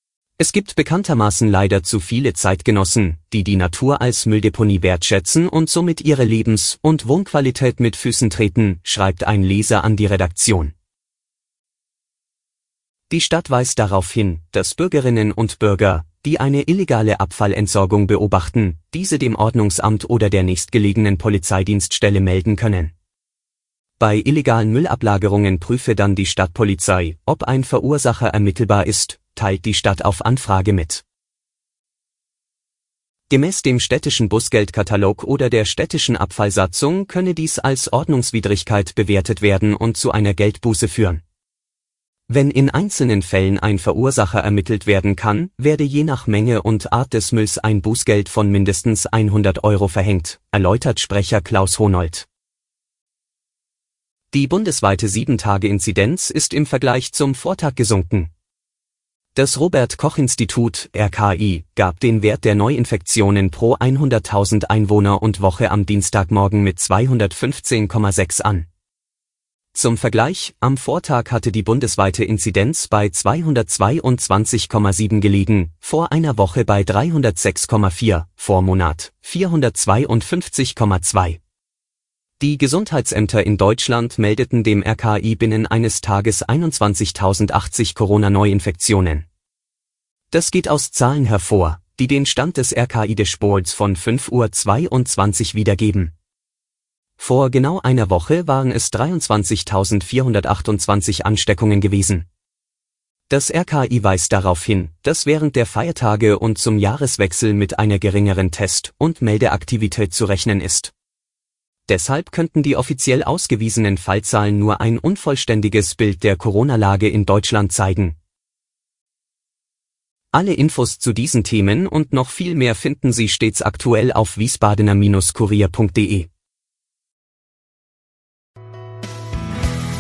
Es gibt bekanntermaßen leider zu viele Zeitgenossen, die die Natur als Mülldeponie wertschätzen und somit ihre Lebens- und Wohnqualität mit Füßen treten, schreibt ein Leser an die Redaktion. Die Stadt weist darauf hin, dass Bürgerinnen und Bürger, die eine illegale Abfallentsorgung beobachten, diese dem Ordnungsamt oder der nächstgelegenen Polizeidienststelle melden können. Bei illegalen Müllablagerungen prüfe dann die Stadtpolizei, ob ein Verursacher ermittelbar ist, teilt die Stadt auf Anfrage mit. Gemäß dem städtischen Busgeldkatalog oder der städtischen Abfallsatzung könne dies als Ordnungswidrigkeit bewertet werden und zu einer Geldbuße führen. Wenn in einzelnen Fällen ein Verursacher ermittelt werden kann, werde je nach Menge und Art des Mülls ein Bußgeld von mindestens 100 Euro verhängt, erläutert Sprecher Klaus Honold. Die bundesweite 7-Tage-Inzidenz ist im Vergleich zum Vortag gesunken. Das Robert Koch Institut RKI gab den Wert der Neuinfektionen pro 100.000 Einwohner und Woche am Dienstagmorgen mit 215,6 an. Zum Vergleich, am Vortag hatte die bundesweite Inzidenz bei 222,7 gelegen, vor einer Woche bei 306,4, vor Monat 452,2. Die Gesundheitsämter in Deutschland meldeten dem RKI binnen eines Tages 21.080 Corona-Neuinfektionen. Das geht aus Zahlen hervor, die den Stand des RKI Dashboards von 5.22 Uhr wiedergeben. Vor genau einer Woche waren es 23.428 Ansteckungen gewesen. Das RKI weist darauf hin, dass während der Feiertage und zum Jahreswechsel mit einer geringeren Test- und Meldeaktivität zu rechnen ist. Deshalb könnten die offiziell ausgewiesenen Fallzahlen nur ein unvollständiges Bild der Corona-Lage in Deutschland zeigen. Alle Infos zu diesen Themen und noch viel mehr finden Sie stets aktuell auf wiesbadener-kurier.de.